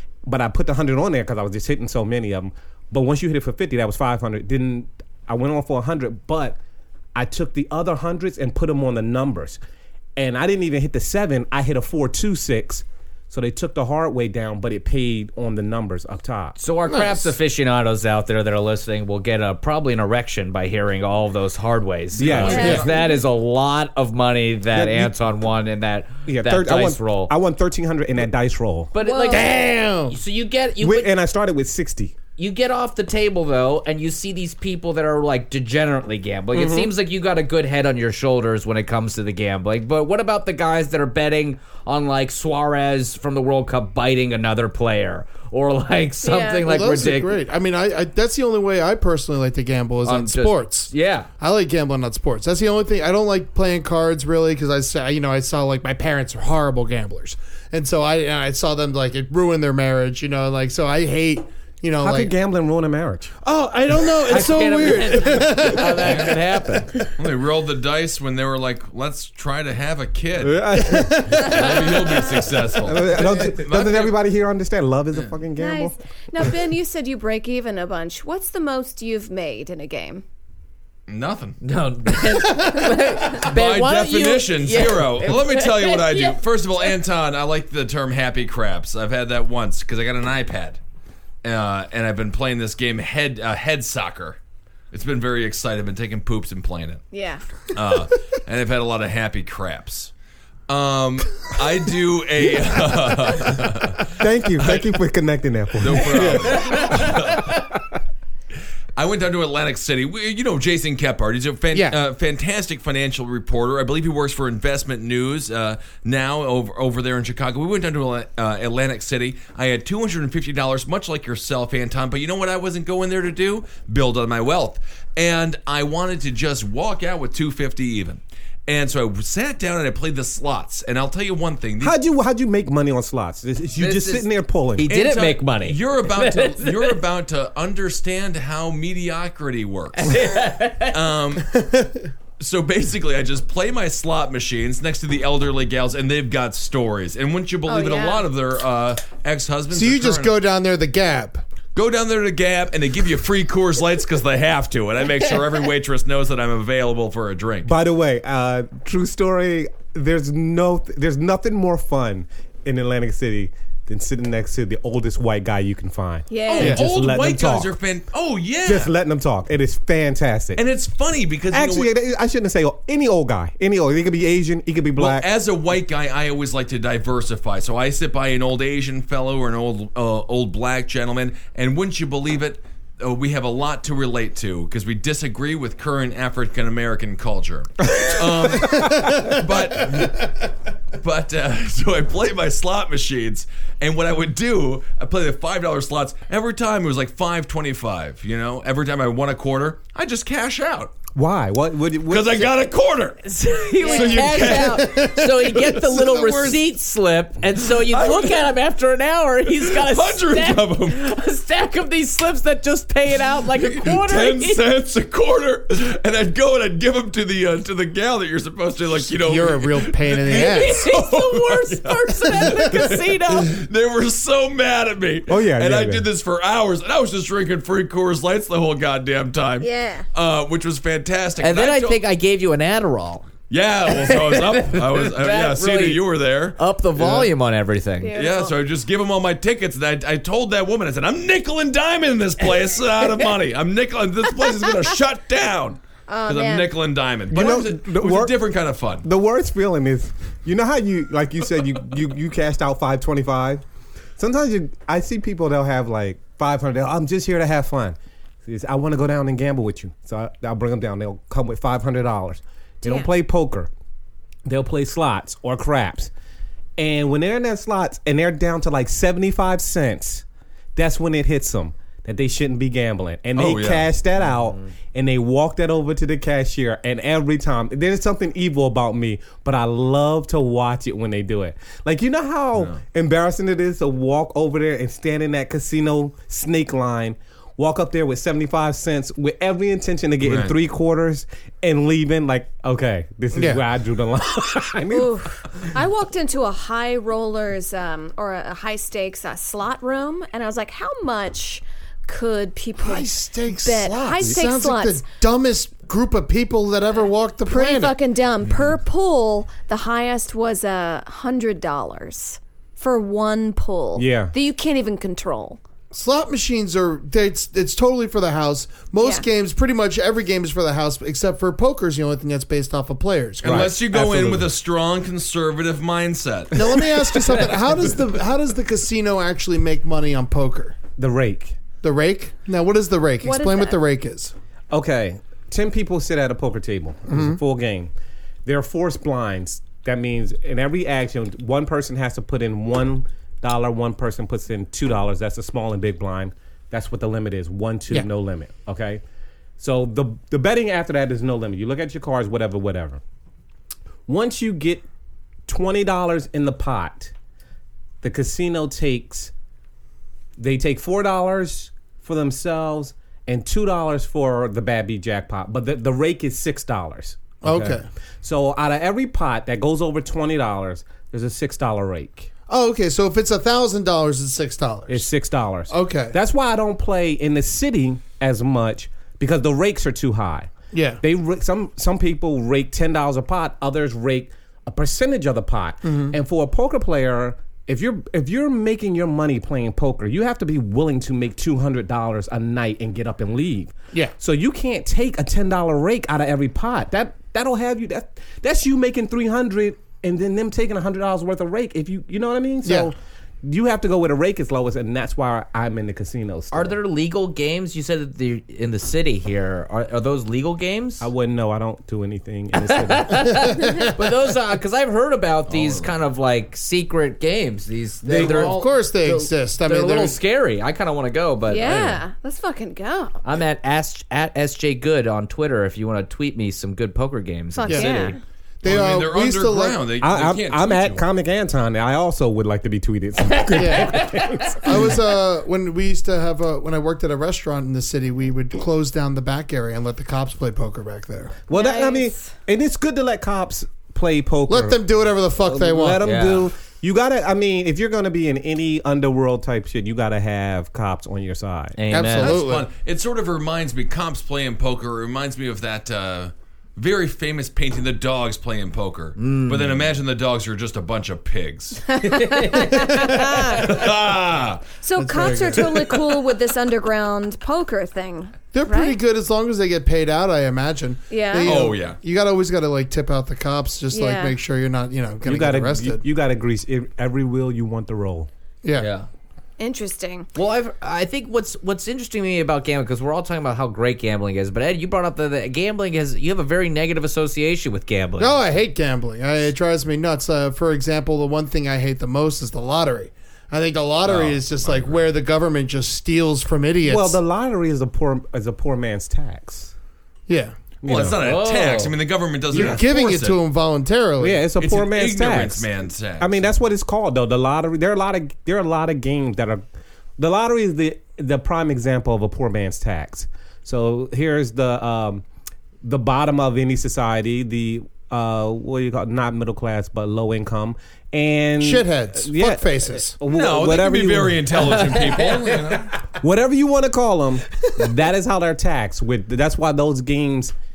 but I put the hundred on there because I was just hitting so many of them. But once you hit it for fifty, that was five hundred. Didn't I went on for hundred, but I took the other hundreds and put them on the numbers, and I didn't even hit the seven. I hit a four two six, so they took the hard way down, but it paid on the numbers up top. So our crafts aficionados out there that are listening will get a probably an erection by hearing all of those hard ways. Yeah. Uh, Yeah. because that is a lot of money that Yeah, you- Anton won in that that thir- I won, dice roll. I won thirteen hundred in that dice roll, but like, Damn. so you get you Wi- get- and I started with sixty. you get off the table though, and you see these people that are like degenerately gambling. Mm-hmm. It seems like you got a good head on your shoulders when it comes to the gambling. But what about the guys that are betting on like Suarez from the World Cup biting another player, or like Well, something like Well, those are ridiculous? great. I mean, I, I that's the only way I personally like to gamble is on, just- sports. Yeah. I like gambling on sports. That's the only thing. I don't like playing cards really because I saw, you know, I saw like my parents are horrible gamblers, and so I and I saw them like it ruined their marriage, you know, like so I hate, you know, How like could gambling ruin a marriage? oh, I don't know, it's so Can't weird. imagine how that could happen. Well, they rolled the dice when they were like, "Let's try to have a kid. Maybe you'll be successful." Don't, doesn't everybody here understand? Love is a fucking gamble. Nice. Now, Ben, you said you break even a bunch. What's the most you've made in a game? Nothing. No, Ben, By Ben, why don't you- definition, Yeah. zero. Let me tell you what I do. Yeah. First of all, Anton, I like the term happy craps. I've had that once because I got an iPad, uh, and I've been playing this game head uh, head soccer. It's been very exciting. I've been taking poops and playing it, Yeah. uh, and I've had a lot of happy craps. Um, I do a. Thank you. Thank you for connecting that for me. No problem. I went down to Atlantic City. We, you know Jason Kephart. He's a fan, Yeah. uh, fantastic financial reporter. I believe he works for Investment News uh, now over over there in Chicago. We went down to Atla- uh, Atlantic City. I had two hundred and fifty dollars, much like yourself, Anton. But you know what? I wasn't going there to do build on my wealth, and I wanted to just walk out with two fifty even. And so I sat down and I played the slots. And I'll tell you one thing: these How'd you How'd you make money on slots? Is- is You This just is- sitting there pulling. He didn't Anton, make money. You're about to you're about to understand how mediocrity works. um, so basically, I just play my slot machines next to the elderly gals, and they've got stories. And wouldn't you believe it, yeah. a lot of their uh, ex husbands. So you just go down there the gap. go down there to Gap, and they give you free Coors Lights because they have to. And I make sure every waitress knows that I'm available for a drink. By the way, uh, true story. There's no, there's nothing more fun in Atlantic City than sitting next to the oldest white guy you can find. Yeah. oh, Yeah. Just old let white them guys talk. are fan. Oh yeah, Just letting them talk. It is fantastic. and it's funny because you know Actually, what- I shouldn't say oh, any old guy. Any old. He could be Asian. He could be Well, black. as a white guy, I always like to diversify. So I sit by an old Asian fellow or an old uh, old black gentleman, and wouldn't you believe it? Uh, we have a lot to relate to because we disagree with current African American culture. um, but but uh, so I play my slot machines, and what I would do, I play the five dollar slots every time. It was like five twenty five. You know, every time I won a quarter, I just cash out Why? What? What? what because I got a quarter. he would cash out. So he get the little the worst. receipt slip, and so you look at him after an hour. He's got a Hundreds stack, of 'em. a stack of these slips that just pay it out like a quarter. ten cents a quarter, and I'd go and I'd give them to the uh, to the gal that you're supposed to like. You know, You're a real pain in the He's ass. the worst person at the casino. They were so mad at me. Oh, yeah, and yeah, I yeah. did this for hours, and I was just drinking free Coors Lights the whole goddamn time. Yeah. uh, which was fantastic. And then I told- think I gave you an Adderall. yeah, well, so I was up. I was, uh, That yeah, Cena, really- you were there. Up the volume on everything. Yeah, so I just give them all my tickets, and I, I told that woman, I said, "I'm nickel and diamond this place uh, out of money. I'm nickel, and this place is gonna shut down because I'm Oh, man. nickel and diamond." But You know, it was, a, the it was a wor- different kind of fun. the worst feeling is, you know how you like you said you you you cashed out five twenty five. Sometimes you, I see people they'll have like five hundred. I'm just here to have fun. It's, I want to go down and gamble with you, so I, I'll bring them down. They'll come with five hundred dollars. They don't play poker. They'll play slots or craps. And when they're in that slots and they're down to like seventy five cents, that's when it hits them that they shouldn't be gambling. And they Oh, yeah. cash that out and they walk that over to the cashier. And every time, there's something evil about me, but I love to watch it when they do it. Like, you know how embarrassing it is to walk over there and stand in that casino snake line, walk up there with 75 cents with every intention of getting Right. three quarters and leaving? Like, okay, this is Yeah. where I drew the line. I walked into a high rollers um, or a high stakes uh, slot room, and I was like, "How much could people High stakes bet? slots. High stakes Sounds slots." like the dumbest group of people that ever walked the Pretty planet. fucking dumb. Per pull, the highest was a hundred dollars for one pull. Yeah. that you can't even control. Slot machines are they- it's it's totally for the house. Most Yeah. games, pretty much every game is for the house, except for poker's the only thing that's based off of players. correct? Unless you go in absolutely. with a strong conservative mindset. Now let me ask you something. How does the how does the casino actually make money on poker? the rake. The rake? Now what is the rake? What is Explain what that? the rake is. Okay, ten people sit at a poker table. It's a full game. There are forced blinds. That means in every action, one person has to put in one dollar. One person puts in two dollars. That's the small and big blind. That's what the limit is. One, two, Yeah. no limit. Okay. So the the betting after that is no limit. You look at your cards, whatever, whatever. Once you get twenty dollars in the pot, the casino takes they take four dollars for themselves and two dollars for the bad beat jackpot. But the, the rake is six dollars. Okay. So out of every pot that goes over twenty dollars, there's a six dollar rake. Oh, okay. So if it's a thousand dollars, it's six dollars. It's six dollars. Okay. That's why I don't play in the city as much because the rakes are too high. Yeah. They ra- some some people rake ten dollars a pot. Others rake a percentage of the pot. And for a poker player, if you're if you're making your money playing poker, you have to be willing to make two hundred dollars a night and get up and leave. Yeah. So you can't take a ten dollar rake out of every pot. That that'll have you. That that's you making three hundred and then them taking hundred dollars worth of rake. If you you know what I mean, so Yeah. you have to go where the rake is lowest, and that's why I'm in the casinos. Are there legal games? You said that the in the city here are, are those legal games? I wouldn't know. I don't do anything in the city. but those are because I've heard about these kind of like secret games. These They- of course they exist. I they're mean, a little they're- scary. I kind of want to go, but Yeah, let's fucking go. I'm at ask, at sj good on Twitter. If you want to tweet me some good poker games, Fuck in the yeah. city. They I mean, are. they're We used to like. underground. They- they I, I'm, can't I'm tweet at you. Comic Anton. I also would like to be tweeted. Yeah. I was uh when we used to have a when I worked at a restaurant in the city, we would close down the back area and let the cops play poker back there. well, that I mean, Nice. and it's good to let cops play poker. Let them do whatever the fuck they want. Let them Yeah. do. You gotta. I mean, if you're gonna be in any underworld type shit, you gotta have cops on your side. Amen. That's Absolutely. fun. It sort of reminds me, comps playing poker it reminds me of that uh, very famous painting, The Dogs Playing Poker. But Mm. then imagine the dogs are just a bunch of pigs. Ah! So cops are totally cool with this underground poker thing. They're pretty Right? good as long as they get paid out, I imagine. Yeah. They, you Oh, know, yeah. You got to always got to like tip out the cops, just Yeah. like make sure you're not, you know, gonna You get gotta. arrested. You, you gotta grease ev- every wheel you want to roll. yeah. yeah. Interesting. Well, I've, I think what's what's interesting to me about gambling because we're all talking about how great gambling is, but Ed, you brought up that that gambling has you have a very negative association with gambling. No, Oh, I hate gambling. I, it drives me nuts. Uh, for example, the one thing I hate the most is the lottery. I think the lottery Oh, is just like where the government just steals from idiots. well, the lottery is a poor is a poor man's tax. yeah, Well, it's not a Whoa. tax. I mean, the government doesn't. you're giving it enforce to them voluntarily. Yeah, it's a It's poor an man's ignorance tax. man's tax. I mean, that's what it's called though. The lottery. There are a lot of there are a lot of games that are. The lottery is the the prime example of a poor man's tax. So here's the um, the bottom of any society. The uh, what do you call it? not middle class but low income and uh, shitheads, Yeah. fuck faces. Wh- No, they can be you very intelligent people. you know? whatever you want to call them, that is how they're taxed. With that's why those games